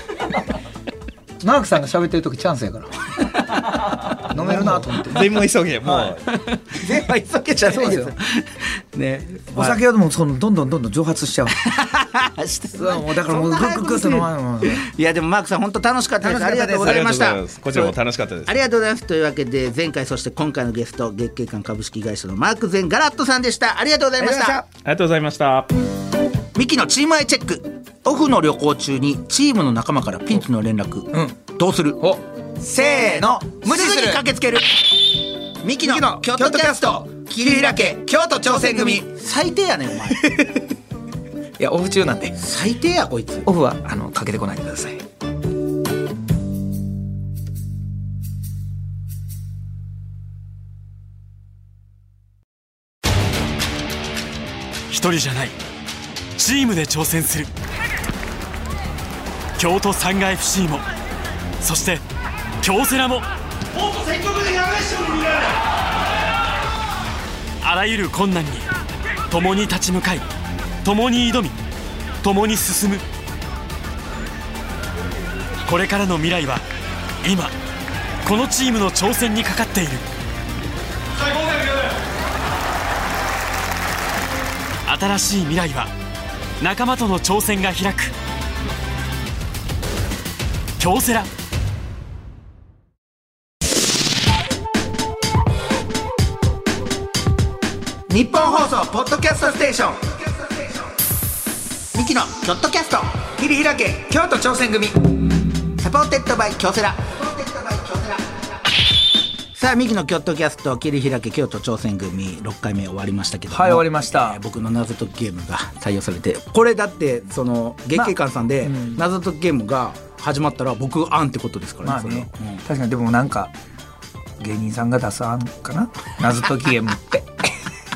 マークさんが喋ってる時チャンスやから。飲 めるなと思って。でも急げもう、全部急げじゃないです。そ うね。お酒はでもそのどんどんどんどん蒸発しちゃう。だからもうグッグッグッと飲いいやでもマークさん本当楽しかったです。ありが楽しかったです。とうございました。ありがとうございます。こちらも楽しかったです。ありがとうございます。というわけで前回そして今回のゲスト月経館株式会社のマークゼンガラットさんでした。ありがとうございました。ありがとうございました。ミキのチームアイチェックオフの旅行中にチームの仲間からピンチの連絡、うんどうするおせーの。無視すぐに駆けつけるミキの京都キャスト。桐平家京都挑戦組。最低やねんお前。いやオフ中なんで。最低やこいつ。オフはあのかけてこないでください。一人じゃない。チームで挑戦する。京都サンガ FC も。そして京セラも。あらゆる困難に共に立ち向かい共に挑み共に進む。これからの未来は今このチームの挑戦にかかっている。新しい未来は仲間との挑戦が開く。京セラ。日本放送ポッドキャストステーション。ミキのキョットキャスト。切り開け京都挑戦組。サポーテッドバイ京セラ。さあミキのキョットキャスト切り開け京都挑戦組。6回目終わりましたけども。はい終わりました。えー僕の謎解きゲームが採用されて。これだってその月経館さんでうん。謎解きゲームが始まったら僕案ってことですからね,それは、まあね、確かにでもなんか芸人さんが出す案かな？謎解きゲームって